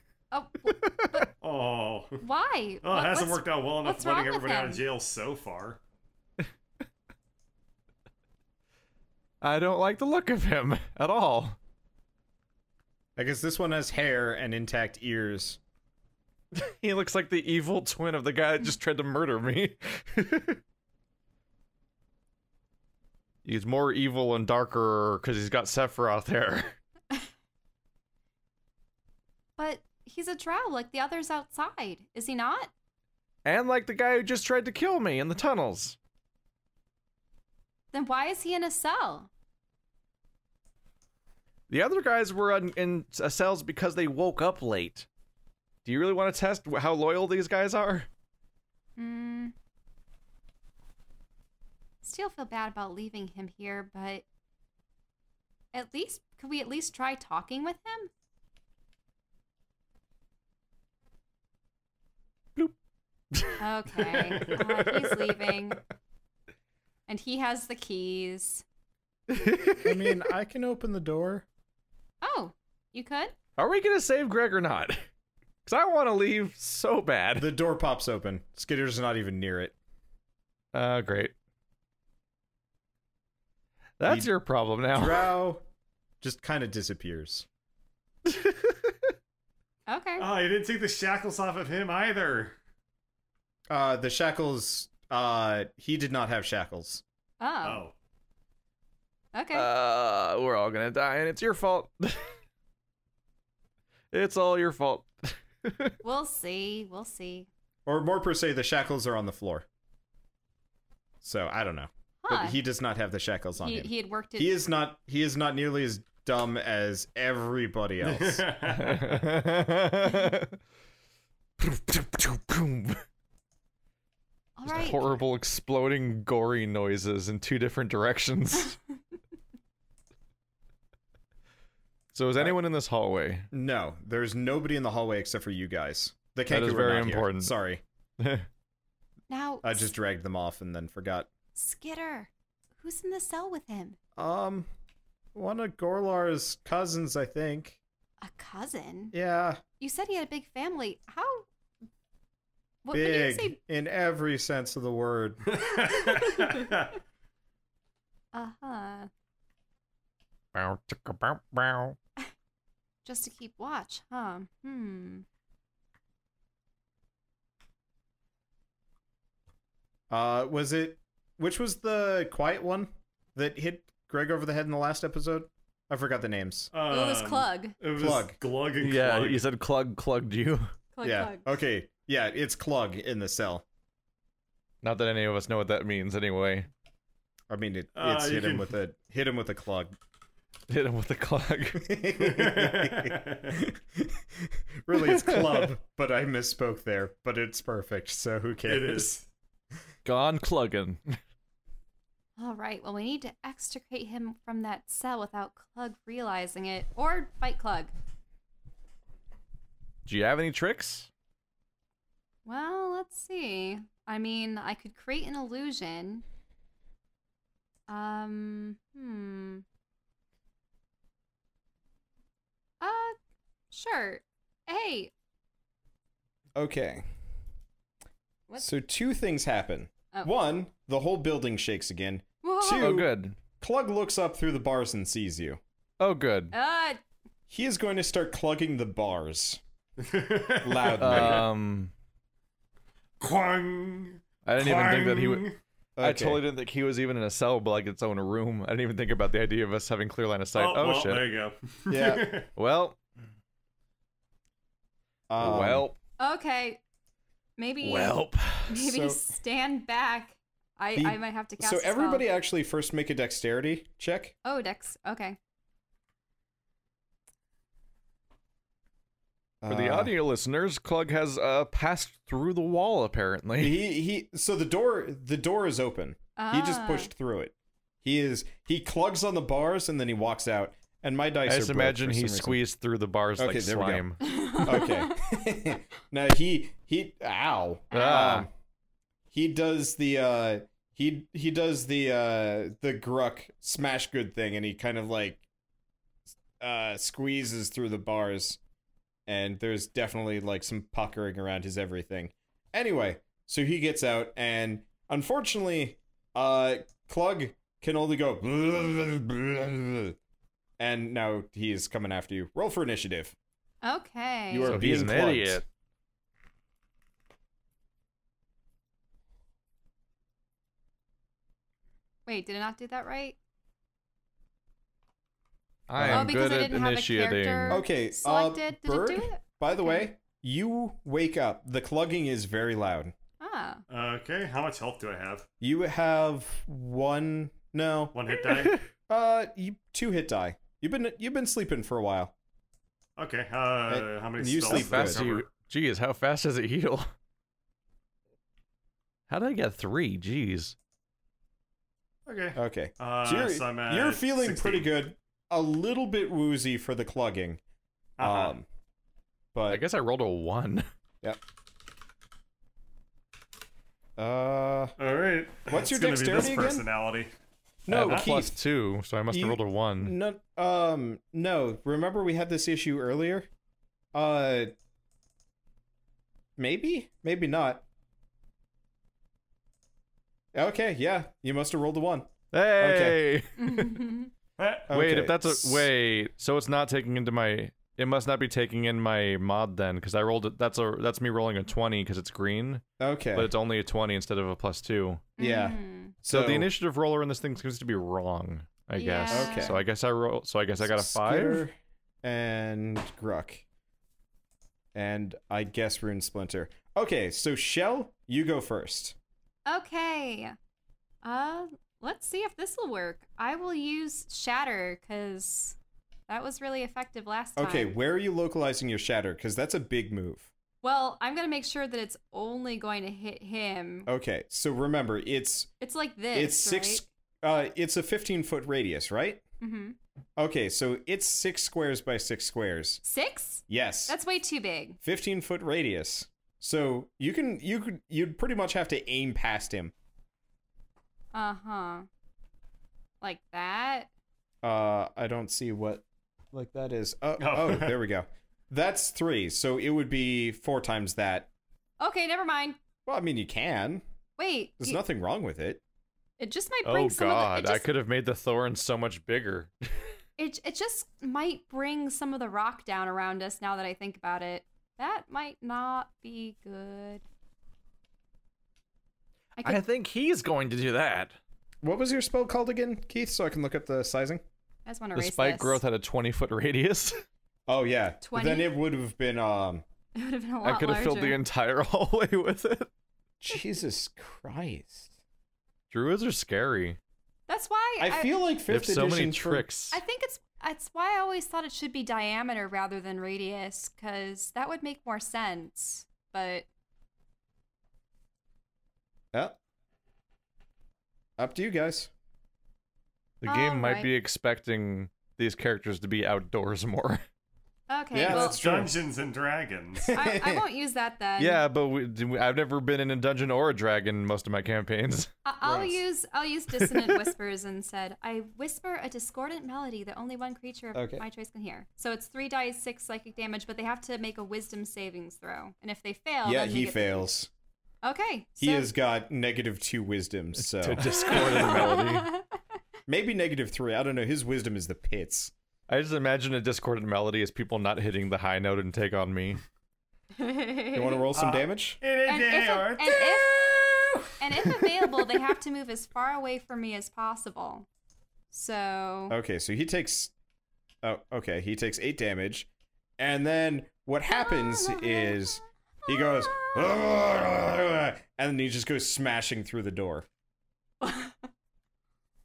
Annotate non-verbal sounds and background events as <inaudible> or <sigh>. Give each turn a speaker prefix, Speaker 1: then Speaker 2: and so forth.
Speaker 1: Oh, w-
Speaker 2: Oh. <laughs> Oh,
Speaker 1: why?
Speaker 2: it hasn't
Speaker 1: what's-
Speaker 2: worked out well enough
Speaker 1: what's
Speaker 2: letting
Speaker 1: wrong with
Speaker 2: everybody out of
Speaker 1: him?
Speaker 2: jail so far.
Speaker 3: I don't like the look of him at all.
Speaker 4: I guess this one has hair and intact ears.
Speaker 3: He looks like the evil twin of the guy that just tried to murder me. <laughs> he's more evil and darker because he's got Sephiroth there.
Speaker 1: But he's a drow like the others outside, is he not?
Speaker 3: And like the guy who just tried to kill me in the tunnels.
Speaker 1: Then why is he in a cell?
Speaker 3: The other guys were in, in s- uh, cells because they woke up late. Do you really want to test wh- how loyal these guys are?
Speaker 1: Hmm. Still feel bad about leaving him here, but at least could we at least try talking with him? Okay, uh, he's leaving, and he has the keys.
Speaker 4: I mean, I can open the door.
Speaker 1: Oh, you could.
Speaker 3: Are we gonna save Greg or not? <laughs> Because I want to leave so bad.
Speaker 4: The door pops open. Skitter's not even near it.
Speaker 3: <laughs> Uh, great. That's
Speaker 4: You-
Speaker 3: your problem now.
Speaker 4: Drow just kind of disappears.
Speaker 1: Okay.
Speaker 2: Oh, you didn't take the shackles off of him either.
Speaker 4: Uh, the shackles. Uh, he did not have shackles.
Speaker 1: oh.
Speaker 2: Oh.
Speaker 1: Okay.
Speaker 3: Uh, we're all gonna die, and it's your fault. <laughs> it's all your fault.
Speaker 1: we'll see. We'll see.
Speaker 4: Or more per se, the shackles are on the floor. So I don't know.
Speaker 1: Huh.
Speaker 4: But he does not have the shackles on
Speaker 1: he,
Speaker 4: him.
Speaker 1: he had worked it.
Speaker 4: he is not. He is not nearly as dumb as
Speaker 3: <laughs>
Speaker 4: everybody
Speaker 2: Oh. <laughs>
Speaker 4: else.
Speaker 1: All right.
Speaker 3: Horrible exploding gory noises in two different directions. so is anyone in this hallway?
Speaker 4: no, there's nobody in the hallway except for you guys. The
Speaker 3: That is
Speaker 4: Kenku were
Speaker 3: very
Speaker 4: not here.
Speaker 3: important.
Speaker 4: Sorry,
Speaker 1: Now,
Speaker 4: I just dragged them off and then forgot.
Speaker 1: Skitter, who's in the cell with him?
Speaker 4: Um, one of Gorlar's cousins, I think.
Speaker 1: A cousin?
Speaker 4: Yeah,
Speaker 1: You said he had a big family. How? What, when you
Speaker 4: big
Speaker 1: say?
Speaker 4: in every sense of the word.
Speaker 1: <laughs> Uh huh.
Speaker 3: Bow, chicka, bow, bow.
Speaker 1: Just to keep watch, huh? Hmm.
Speaker 4: Uh, was it which was the quiet one that hit Greg over the head in the last episode? I forgot the names.
Speaker 1: Oh, it was
Speaker 2: Um,
Speaker 1: Clug.
Speaker 2: It was
Speaker 4: Clug.
Speaker 2: Glug and
Speaker 3: Yeah,
Speaker 2: Clug.
Speaker 3: you said Clug clugged you.
Speaker 1: Clug,
Speaker 4: yeah.
Speaker 1: Clug.
Speaker 4: Okay. Yeah, it's Clug in the cell.
Speaker 3: <laughs> Not that any of us know what that means anyway. <laughs>
Speaker 4: I mean, it,
Speaker 2: Uh,
Speaker 4: it's
Speaker 2: you
Speaker 4: hit him
Speaker 2: can-
Speaker 4: with a hit him with a
Speaker 2: <laughs>
Speaker 4: clug.
Speaker 3: Hit him with the clog.
Speaker 4: <laughs> really, it's
Speaker 2: <laughs>
Speaker 4: club, but I misspoke there. But it's perfect, so who cares?
Speaker 2: It is.
Speaker 3: Gone clugging.
Speaker 1: All right. Well, we need to extricate him from that cell without Clug realizing it, or fight Clug.
Speaker 3: Do you have any tricks?
Speaker 1: Well, let's see. I mean, I could create an illusion. Um, hmm. Uh, sure. Hey,
Speaker 4: Okay.
Speaker 1: What?
Speaker 4: So two things happen.
Speaker 1: Oh.
Speaker 4: One, the whole building shakes again.
Speaker 1: whoa.
Speaker 4: Two-
Speaker 3: Oh, good.
Speaker 4: Clug looks up through the bars and sees you.
Speaker 3: Oh, good.
Speaker 1: Uh,
Speaker 4: He is going to start clogging the bars
Speaker 2: <laughs>
Speaker 4: loudly.
Speaker 3: Um,
Speaker 2: Quang.
Speaker 3: I didn't even think that he would.
Speaker 2: Quang.
Speaker 3: I
Speaker 4: Okay.
Speaker 3: totally didn't think he was even in a cell, but like its own room. I didn't even think about the idea of us having clear line of sight.
Speaker 2: Oh,
Speaker 3: Oh,
Speaker 2: well,
Speaker 3: shit.
Speaker 2: there you go.
Speaker 4: Yeah.
Speaker 3: Well,
Speaker 4: Um,
Speaker 3: well,
Speaker 1: Okay. Maybe
Speaker 3: well.
Speaker 1: <laughs>
Speaker 4: So-
Speaker 1: maybe stand back. I,
Speaker 4: The-
Speaker 1: I might have to cast
Speaker 4: So
Speaker 1: a spell.
Speaker 4: everybody actually first make a dexterity check.
Speaker 1: Oh, Dex. Okay.
Speaker 3: For the
Speaker 4: Uh,
Speaker 3: audio listeners, Clug has uh, passed through the wall apparently.
Speaker 4: he he so the door the door is open he just
Speaker 1: Ah.
Speaker 4: pushed through it he is he clugs on the bars and then he walks out and my
Speaker 3: <laughs>
Speaker 4: dice
Speaker 3: I
Speaker 4: are
Speaker 3: just
Speaker 4: broke
Speaker 3: imagine
Speaker 4: for
Speaker 3: he
Speaker 4: some reason.
Speaker 3: squeezed through the bars
Speaker 4: Okay,
Speaker 3: like
Speaker 4: there we go.
Speaker 3: slime.
Speaker 1: Uh.
Speaker 4: okay now he he ow
Speaker 3: Ah.
Speaker 4: um, he does the uh he he does the uh the gruck smash good thing and he kind of like uh squeezes through the bars and there's definitely like some puckering around his everything anyway so he gets out and unfortunately uh clug can only go <laughs> and now he is coming after you roll for initiative
Speaker 1: <laughs> Okay.
Speaker 4: You are-
Speaker 3: So he's an
Speaker 4: being plugged.
Speaker 3: idiot.
Speaker 1: Wait, did I not do that right?
Speaker 4: Uh-huh.
Speaker 3: I
Speaker 1: Oh,
Speaker 3: am
Speaker 1: because
Speaker 3: good
Speaker 1: I
Speaker 3: at
Speaker 1: didn't have a
Speaker 3: initiating.
Speaker 1: character.
Speaker 4: Okay,
Speaker 1: selected.
Speaker 4: Uh,
Speaker 1: Did it
Speaker 4: bird,
Speaker 1: do it?
Speaker 4: By the
Speaker 1: Okay.
Speaker 4: way, you wake up. The clugging is very loud.
Speaker 1: <laughs> Ah.
Speaker 2: <laughs> Okay, how much health do I have?
Speaker 4: You have one. No.
Speaker 2: One hit die?
Speaker 4: Uh, you, two hit die. You've been you've been sleeping for a while.
Speaker 2: Okay, uh, how many
Speaker 4: you
Speaker 2: spells
Speaker 3: How
Speaker 4: sleep
Speaker 2: do I
Speaker 3: fast do you?
Speaker 2: cover?
Speaker 3: Jeez, how fast does it heal? <laughs> How did I get three? Jeez.
Speaker 2: Okay.
Speaker 4: Okay.
Speaker 2: Uh,
Speaker 4: So you're,
Speaker 2: so I'm at
Speaker 4: you're feeling
Speaker 2: 16.
Speaker 4: pretty good. A little bit woozy for the clugging.
Speaker 2: Uh-huh.
Speaker 4: Um, but
Speaker 3: I guess I rolled a one.
Speaker 4: uh,
Speaker 2: All right.
Speaker 4: What's
Speaker 2: It's
Speaker 4: your
Speaker 2: gonna be
Speaker 4: dexterity
Speaker 2: this
Speaker 4: again?
Speaker 2: personality.
Speaker 4: no,
Speaker 3: I have a plus
Speaker 4: Keith.
Speaker 3: two, so I must
Speaker 4: you-
Speaker 3: have rolled a one.
Speaker 4: No, um, no. Remember we had this issue earlier. Uh, maybe, maybe not. Okay, yeah, you must have rolled a one.
Speaker 3: Hey,
Speaker 1: Mm-hmm.
Speaker 2: Eh,
Speaker 4: Okay.
Speaker 3: wait. If that's a
Speaker 4: s-
Speaker 3: wait, so it's not taking into my. It must not be taking in my mod then, because I rolled. it. That's a that's me rolling a twenty because it's green,
Speaker 4: Okay,
Speaker 3: but it's only a twenty instead of a plus two.
Speaker 4: yeah.
Speaker 1: Mm.
Speaker 3: So, the initiative roller in this thing seems to be wrong. I guess.
Speaker 1: Yeah.
Speaker 4: Okay.
Speaker 3: So I guess I roll. So I guess I got a five.
Speaker 4: Skitter and Gruck, and I guess Rune Splinter. Okay, so Shell, you go first.
Speaker 1: Okay. Uh, let's see if this will work. I will use Shatter because that was really effective last time.
Speaker 4: Okay, where are you localizing your shatter? Because that's a big move.
Speaker 1: Well, I'm gonna make sure that it's only going to hit him.
Speaker 4: Okay, so remember it's
Speaker 1: It's like this.
Speaker 4: Oh. it's six uh it's a 15 foot radius right
Speaker 1: Right? Mm-hmm.
Speaker 4: okay so it's six squares by six squares
Speaker 1: Six?
Speaker 4: yes
Speaker 1: That's way too big.
Speaker 4: 15 foot radius so you can you could you'd pretty much have to aim past him
Speaker 1: Uh huh. Like that.
Speaker 4: uh i don't see what like that is oh,
Speaker 2: Oh.
Speaker 4: oh there we go that's three so it would be four times that
Speaker 1: Okay, never mind.
Speaker 4: well i mean you can
Speaker 1: Wait,
Speaker 4: there's
Speaker 1: you-
Speaker 4: nothing wrong with it
Speaker 1: it just might bring
Speaker 3: Oh
Speaker 1: some
Speaker 3: god,
Speaker 1: of the. It
Speaker 3: I
Speaker 1: just,
Speaker 3: could have made the thorn so much bigger.
Speaker 1: It, it just might bring some of the rock down around us. Now that I think about it, that might not be good. I could,
Speaker 3: think he's going to do that.
Speaker 4: what was your spell called again keith so i can look up the sizing
Speaker 1: I just want to
Speaker 3: The
Speaker 1: erase
Speaker 3: spike
Speaker 1: this.
Speaker 3: growth had a 20 foot
Speaker 1: <laughs>
Speaker 3: radius.
Speaker 4: oh yeah
Speaker 1: 20?
Speaker 4: then it would have been um
Speaker 1: <laughs> It would have been a lot
Speaker 3: I could have filled the
Speaker 1: larger.
Speaker 3: entire <laughs> hallway with it.
Speaker 4: jesus christ
Speaker 3: Druids are scary.
Speaker 1: That's why
Speaker 4: I feel like
Speaker 3: They have
Speaker 4: fifth
Speaker 3: so many
Speaker 4: edition for-
Speaker 3: tricks.
Speaker 1: I think it's it's why I always thought it should be diameter rather than radius because that would make more sense. But
Speaker 4: Yeah. Up to you guys.
Speaker 3: the game might
Speaker 1: Alright.
Speaker 3: be expecting these characters to be outdoors more. <laughs>
Speaker 1: okay,
Speaker 4: Yeah,
Speaker 1: well,
Speaker 4: that's true.
Speaker 2: Dungeons and
Speaker 1: <laughs>
Speaker 2: Dragons.
Speaker 1: I,
Speaker 4: <laughs>
Speaker 1: I won't use that then.
Speaker 3: yeah, but we, do we- I've never been in a dungeon or a dragon in most of my <laughs> campaigns.
Speaker 1: I- I'll
Speaker 4: Gross.
Speaker 1: use I'll use dissonant whispers instead. I whisper a discordant melody that only one creature of
Speaker 4: Okay.
Speaker 1: my choice can hear. So it's three dice, six psychic damage, but they have to make a wisdom savings throw, and if they fail,
Speaker 4: yeah,
Speaker 1: then they
Speaker 4: he
Speaker 1: get-
Speaker 4: fails.
Speaker 1: Okay,
Speaker 4: He
Speaker 1: Oh, so- <laughs>
Speaker 4: has got negative two
Speaker 3: <laughs>
Speaker 4: wisdom, so
Speaker 3: To discord the melody.
Speaker 1: <laughs>
Speaker 4: maybe negative three. I don't know. His wisdom is the pits.
Speaker 3: I just imagine a discordant melody is people not hitting the high note and take on me.
Speaker 4: You want to roll some damage?
Speaker 2: It is
Speaker 1: and, if, a- and, if, and if available, they have to move as far away from me as possible. So
Speaker 4: Okay, so he takes. Oh, okay. He takes eight damage, and then what happens is he goes, and then he just goes smashing through the door,